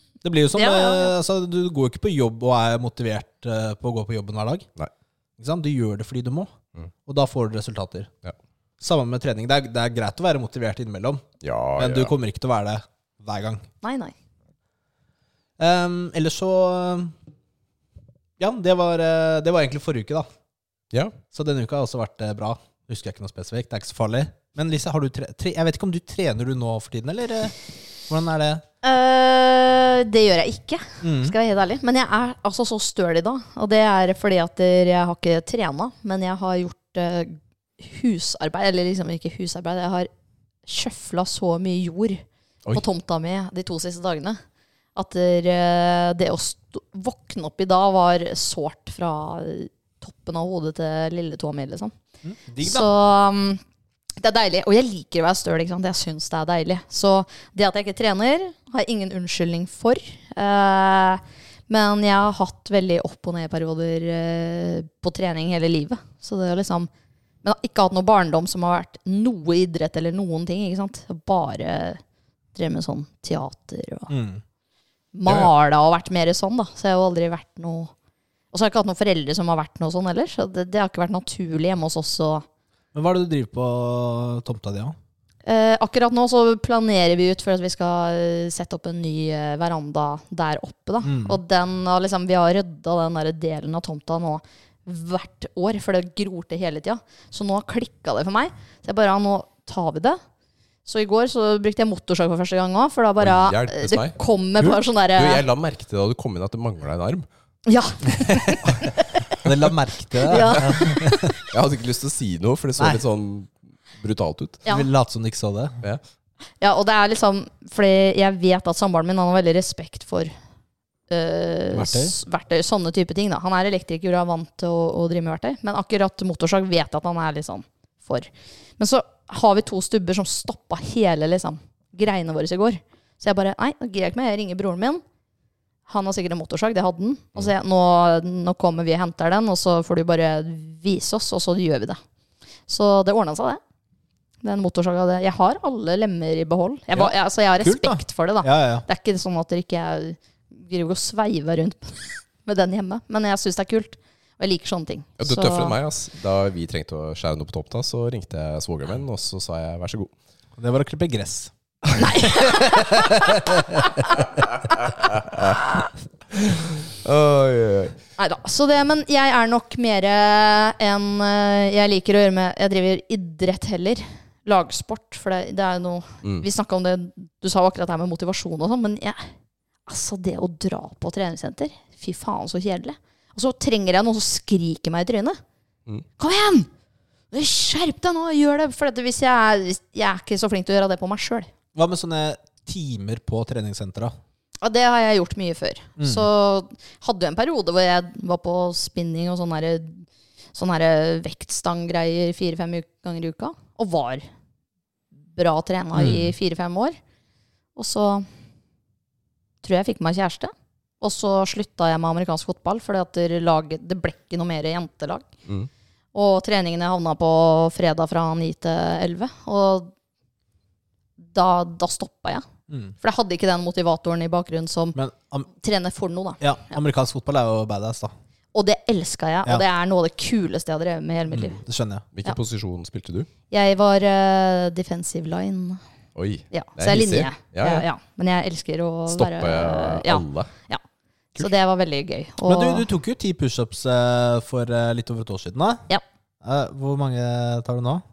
Det blir jo som Ja, ja, ja. eh, Altså, Du går jo ikke på jobb og er motivert eh, på å gå på jobben hver dag. Nei. Ikke sant? Du gjør det fordi du må, Mm. og da får du resultater. Ja. Samme med trening. Det er, det er greit å være motivert innimellom, Ja, men du ja. kommer ikke til å være det hver gang. Nei, nei. Um, ellers så Ja, det var, eh, det var egentlig forrige uke, da. ja. Så denne uka har også vært eh, bra. Husker jeg ikke noe spesifikt. Det er ikke så farlig. Men Lise, har du tre tre jeg vet ikke om du trener du nå for tiden, eller? eh, Hvordan er det? Eh, det gjør jeg ikke, Mm. skal jeg være helt ærlig. Men jeg er altså så støl i dag. Og det er fordi at jeg har ikke trena, men jeg har gjort eh, husarbeid. Eller liksom ikke husarbeid, jeg har sjøfla så mye jord Oi. på tomta mi de to siste dagene at eh, det å st våkne opp i dag var sårt fra toppen av hodet til lilletåa mi, liksom. Digg, da. Så um, det er deilig. Og jeg liker å være støl. ikke sant? Jeg syns det er deilig. Så det at jeg ikke trener, har jeg ingen unnskyldning for. Eh, men jeg har hatt veldig opp- og ned-perioder eh, på trening hele livet. Så det er liksom Men jeg har ikke hatt noe barndom som har vært noe idrett eller noen ting. ikke sant? Jeg har Bare drevet med sånn teater og Mm. mala og vært mer sånn, da. Så jeg har jo aldri vært noe Og så har jeg ikke hatt noen foreldre som har vært noe sånn heller. Så det, det har ikke vært naturlig hjemme hos oss. og... Men hva er det du driver på tomta di, da? Eh, akkurat nå så planerer vi ut for at vi skal eh, sette opp en ny eh, veranda der oppe. Da. Mm. Og den, har liksom, vi har rydda den der delen av tomta nå hvert år, for det gror til hele tida. Så nå klikka det for meg. Så jeg bare, ja, nå tar vi det. Så i går så brukte jeg motorsag for første gang òg, for da bare Oi, hjelpes eh, Det meg. kom et par sånne Du, derre jeg la merke til da du kom inn at det mangla en arm. ja, Dere la merke til det? ja, Jeg hadde ikke lyst til å si noe, for det så Nei. litt sånn brutalt ut. Ja. Vi later som du ikke så det. Ja. ja, og det er liksom Fordi jeg vet at samboeren min han har veldig respekt for eh, Verktøy? s- verktøy, sånne type ting. Da. Han er elektriker og er vant til å, å drive med verktøy, men akkurat motorsag vet jeg at han er litt sånn for. Men så har vi to stubber som stoppa hele liksom, greiene våre i går. Så jeg bare Nei, det gidder jeg ikke med. Jeg ringer broren min. Han har sikkert en motorsag, det hadde han. Og så jeg, nå, nå kommer vi og henter den, og så får du bare vise oss, og så gjør vi det. Så det ordna seg, det. Den motorsaga. det- Jeg har alle lemmer i behold. Jeg, var, jeg, altså, jeg har Kult, da. respekt for det, da. Ja, ja, ja. Det er ikke sånn at dere ikke er- driver og sveiver rundt med den hjemme. Men jeg syns det er kult. Og jeg liker sånne ting. Ja, du er Så- tøffere enn meg. ass. Da vi trengte å skjære noe på tomta, så ringte jeg svogeren min, og så sa jeg vær så god. Det var å klippe gress. Neida, Så det, men jeg er nok mer enn eh, jeg liker å gjøre med Jeg driver idrett heller. Lagsport. For det, det er jo noe Mm. Vi snakka om det Du sa jo akkurat det her med motivasjon og sånn, men jeg, altså det å dra på treningssenter Fy faen, så kjedelig. Og så trenger jeg noen som skriker meg i trynet. Mm. Kom igjen! Skjerp deg nå! Gjør det! For at hvis jeg, er- hvis- jeg er ikke så flink til å gjøre det på meg sjøl. Hva med sånne timer på treningssentra? Ja, det har jeg gjort mye før. Så hadde jeg en periode hvor jeg var på spinning og sånn sånne, her- sånne her eh, vektstanggreier fire-fem u- ganger i uka. Og var bra trena i fire-fem år. Og så tror jeg jeg fikk meg kjæreste. Og så slutta jeg med amerikansk fotball, for det ble ikke noe mer jentelag. Mm. Og treningene havna på fredag fra 9 til 11. Og da, da stoppa jeg. Mm. For jeg hadde ikke den motivatoren i bakgrunnen som Men am trener for noe, da. ja, amerikansk fotball er jo badass, da. Og det elska jeg, og Ja. det er noe av det kuleste jeg har drevet med i hele mitt Mm. liv. Mm, Det skjønner jeg. Hvilken Ja. posisjon spilte du? Jeg var eh, defensive line. Oi. Ja, Det er så jeg er hissig. linje. Ja, ja. Men jeg elsker å Stoppe være ja, alle. Så det var veldig gøy. Og Men du, du tok jo ti pushups eh, for eh, litt over et år siden, da. Ja. Eh, hvor mange tar du nå?